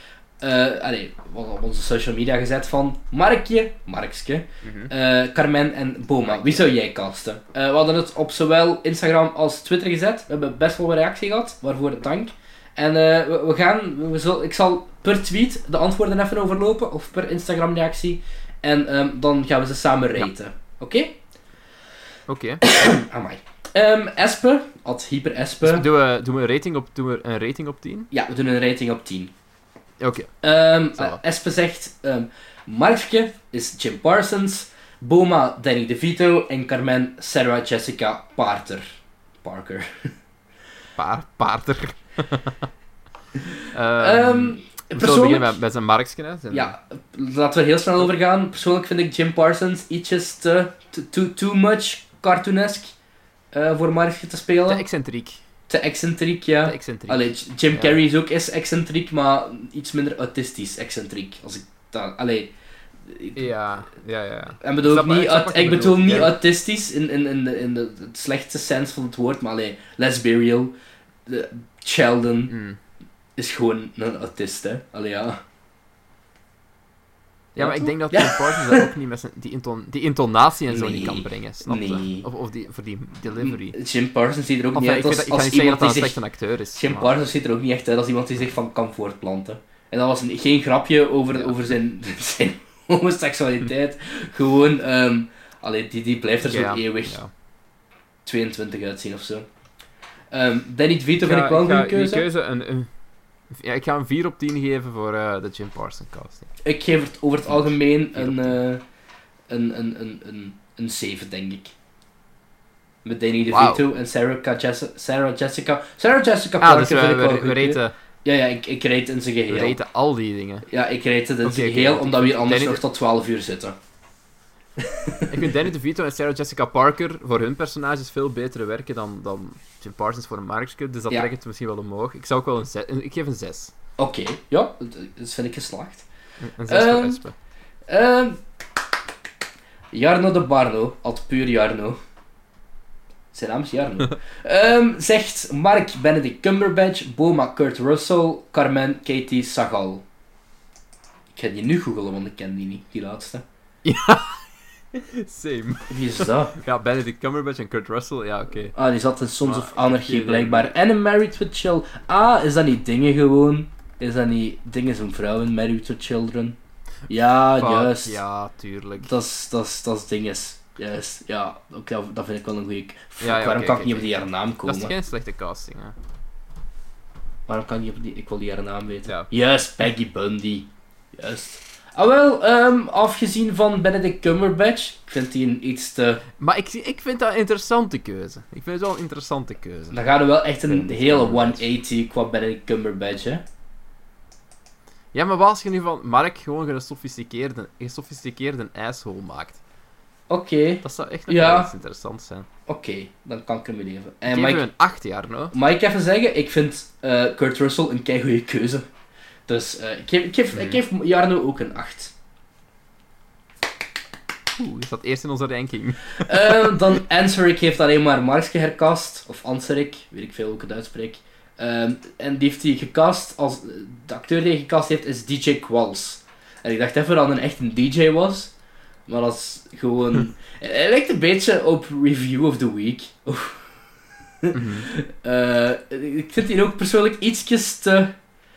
eh, allee, wat op onze social media gezet van Markje, Markske, Mhm. eh, Carmen en Boma. Wie zou jij casten? Eh, we hadden het op zowel Instagram als Twitter gezet. We hebben best wel een reactie gehad, waarvoor dank. En eh, we, we gaan, we, we zullen- ik zal per tweet de antwoorden even overlopen, of per Instagram reactie. En ehm, dan gaan we ze samen Ja. raten. Oké? eh. Oké. Amai. Ehm Espe, at hyper Espe. Dus doen, we, doen, we een rating op, doen we een rating op 10? Ja, we doen een rating op 10. Oké. Ehm Zal wel. eh, Espe zegt: ehm Markje is Jim Parsons, Boma Danny DeVito en Carmen Sarah Jessica Parter. Parker. Paar, paarder. Eh, Ehm Zullen we beginnen persoonlijk, met, met zijn marksken? hè? Zijn- ja, laten we er heel snel over gaan. Persoonlijk vind ik Jim Parsons ietsjes te, te- too, too much cartoonesk eh, voor Markje te Te spelen. excentriek. te excentriek, ja. Te excentriek. Allee, J- Jim Ja. Carrey is ook eens excentriek, maar iets minder autistisch excentriek. Als ik dat... Allee... ik- Ja, ja, ja. En bedoel Ik ik, snap- niet, ik snap aut- wat ik, je bedoelt, bedoel niet ja. autistisch in, in, in, de, in de, het slechtste sens van het woord, maar allee, Les Burial, de- Sheldon Mm. is gewoon een autist, hè. Allee, ja. Ja, maar ik denk dat Ja. Jim Parsons dat ook niet met zijn, die, inton, die intonatie en zo Nee. niet kan brengen, snap je? Nee. Of, of die, voor die delivery. Jim Parsons ziet er ook Enfin, niet ik, uit als, weet dat, ik als kan niet zeggen iemand dat dat die een zich... slechte acteur is. Jim maar- Parsons ziet er ook niet echt uit als iemand die zich van kan voortplanten. En dat was een- geen grapje over, Ja. over zijn, zijn homoseksualiteit gewoon... ehm allee, die, die blijft er zo Ja, eeuwig ja. 22 uitzien of zo. Ehm Danny DeVito vind ga- ik wel een ga goede die keuze. keuze een, een- ja, ik ga een 4 op 10 geven voor eh, de Jim Parsons casting. Ik geef het over het algemeen Vier op een, eh, een, een, een, een, een 7, denk ik. Met Danny Wauw. DeVito en Sarah, Ca- Jesse- Sarah Jessica... Sarah Jessica Ah, Parker dus vind we, ik wel een we, we, goede keuze. reten, Ja, ja, ik, ik reed in zijn we geheel. reten al die dingen. Ja, ik reed het in Oké, zijn oké, geheel, want ik omdat we hier vind anders Danny nog tot 12 uur zitten. Ik vind Danny DeVito en Sarah Jessica Parker voor hun personages veel betere werken dan, dan Jim Parsons voor een Markscut. Dus dat Ja. trekt het misschien wel omhoog. Ik zou ook wel een 6... Ik geef een 6. Oké, ja, dat dat vind ik geslaagd. Een 6 voor Ehm, Espen. Ehm Jarno de Barno, ad puur Jarno. Zijn naam is Jarno. Ehm, zegt Mark Benedict Cumberbatch, Boma Kurt Russell, Carmen Katie Sagal. Ik ga die nu googelen, want ik ken die niet, die laatste. Same. Wie is dat? Ja, Benedict Cumberbatch en Kurt Russell. Ja, oké. Ah, die zat in Sons of Maar- Anarchy blijkbaar. En in Married with Children. Ah, is dat niet dingen gewoon? Is dat niet dingen zijn vrouwen, Married with Children? Ja, Fuck, Ah, juist. Ja, tuurlijk. Dat is- dat is- dat is dinges. Juist, ja. Ook dat, dat vind ik wel een goeie... Fuck, ja, waarom oké, kan oké, ik niet op die oké. haar naam Dat komen? is geen slechte casting, hè. Waarom kan ik niet op die... Ik wil die haar naam weten. Ja. Juist, Peggy Bundy. Juist. Ah wel, ehm, afgezien van Benedict Cumberbatch, ik vind die een iets te... Maar ik, ik vind dat een interessante keuze. Ik vind het wel een interessante keuze. Dan gaan we wel echt een Benedict hele Cumberbatch. 180 qua Benedict Cumberbatch, hè. Ja, maar wat als je nu van Mark gewoon een gesofisticeerde, gesofisticeerde asshole maakt? Oké. Dat zou echt nog Ja. wel iets interessants zijn. Oké, dan kan ik hem leven. Ik En geef mag, hem ik- een 8 jaar, nou. mag ik even zeggen, ik vind eh, Kurt Russell een keigoede keuze. Dus eh, ik, geef, ik, geef, ik Mhm. geef Jarno ook een 8. Oeh, die staat eerst in onze ranking. Eh, dan Anseric heeft alleen maar Markske herkast. Of Anseric, weet ik veel hoe ik het uitspreek. Ehm, en die heeft hij gecast, als, de acteur die hij gecast heeft is DJ Qualls. En ik dacht even dat hij echt een DJ was. Maar dat is Hm. gewoon... Hij lijkt een beetje op Review of the Week. Mhm. Eh, ik vind die ook persoonlijk ietsjes te...